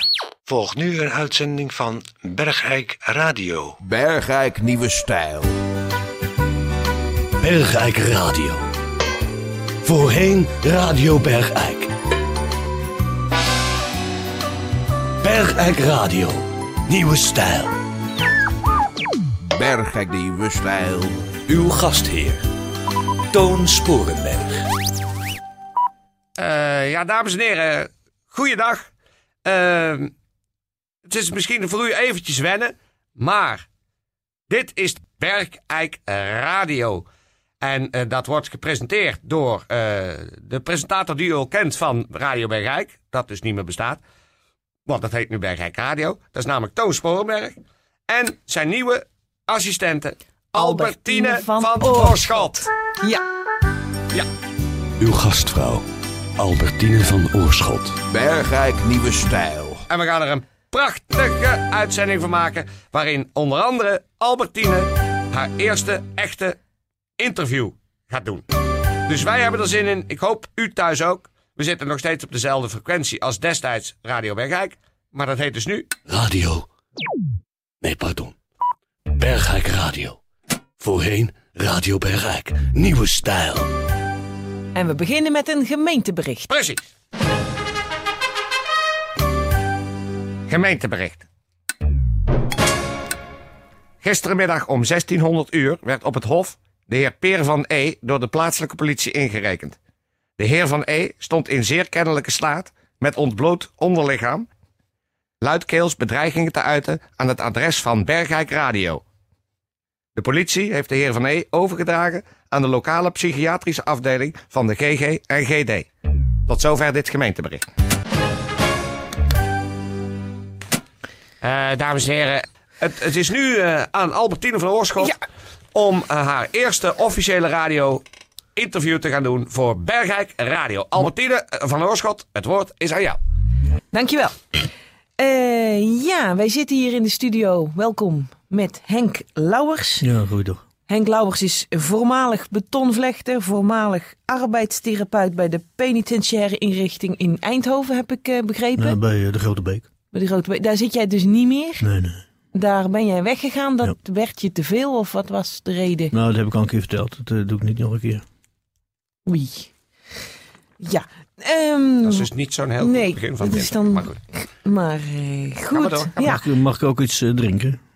volgt nu een uitzending van Bergijk Radio. Bergijk Nieuwe Stijl. Bergijk Radio. Voorheen Radio Bergijk. Bergijk Radio. Nieuwe stijl. Bergijk Nieuwe Stijl. Uw gastheer. Toon Sporenberg. Eh, ja, dames en heren, goeiedag. Ehm, het is misschien voor u eventjes wennen, maar dit is Bergijk Radio. En eh, dat wordt gepresenteerd door eh, de presentator die u al kent van Radio Bergijk, dat dus niet meer bestaat. Want dat heet nu Bergijk Radio. Dat is namelijk Toon Sporenberg. En zijn nieuwe assistente Albertine, van, Oorschot. Uw gastvrouw. Albertine van Oorschot. Bergijk Nieuwe Stijl. En we gaan er een prachtige uitzending van maken. Waarin onder andere Albertine haar eerste echte interview gaat doen. Dus wij hebben er zin in. Ik hoop u thuis ook. We zitten nog steeds op dezelfde frequentie als destijds Radio Bergijk. Maar dat heet dus nu Radio. Nee, pardon. Bergijk Radio. Voorheen Radio Bergijk. Nieuwe stijl. En we beginnen met een gemeentebericht. precies. Gemeentebericht. Gisterenmiddag om 1600 uur werd op het Hof de heer Peer van E. door de plaatselijke politie ingerekend. De heer van E. stond in zeer kennelijke slaat met ontbloot onderlichaam, luidkeels bedreigingen te uiten aan het adres van Bergijk Radio. De politie heeft de heer van E. overgedragen aan de lokale psychiatrische afdeling van de GG en GD. Tot zover dit gemeentebericht. Eh, dames en heren, het, het is nu eh, aan Albertine van Oorschot om eh, haar eerste officiële radio interview te gaan doen voor Bergijk Radio. Albertine eh, van Oorschot, het woord is aan jou. Dankjewel. Eh ja, wij zitten hier in de studio. Welkom met Henk Lauwers. Ja, goed toch. Henk Lauwers is voormalig betonvlechter, voormalig arbeidstherapeut bij de penitentiaire inrichting in Eindhoven, heb ik eh, begrepen. Ja, bij eh, de Grote Beek. Bij de Grote Be- Daar zit jij dus niet meer. Nee, nee. Daar ben jij weggegaan. Dat werd je te veel of wat was de reden? Nou, dat heb ik al een keer verteld. Dat eh, doe ik niet nog een keer. Oei. Ja. ehm, Dat is dus niet zo'n heel goed Nee, begin van dat dit. is dan- Maar goed, Maar eh, maar goed. door, ga maar ja. Mag, ik- mag ik ook iets eh, drinken? Nou,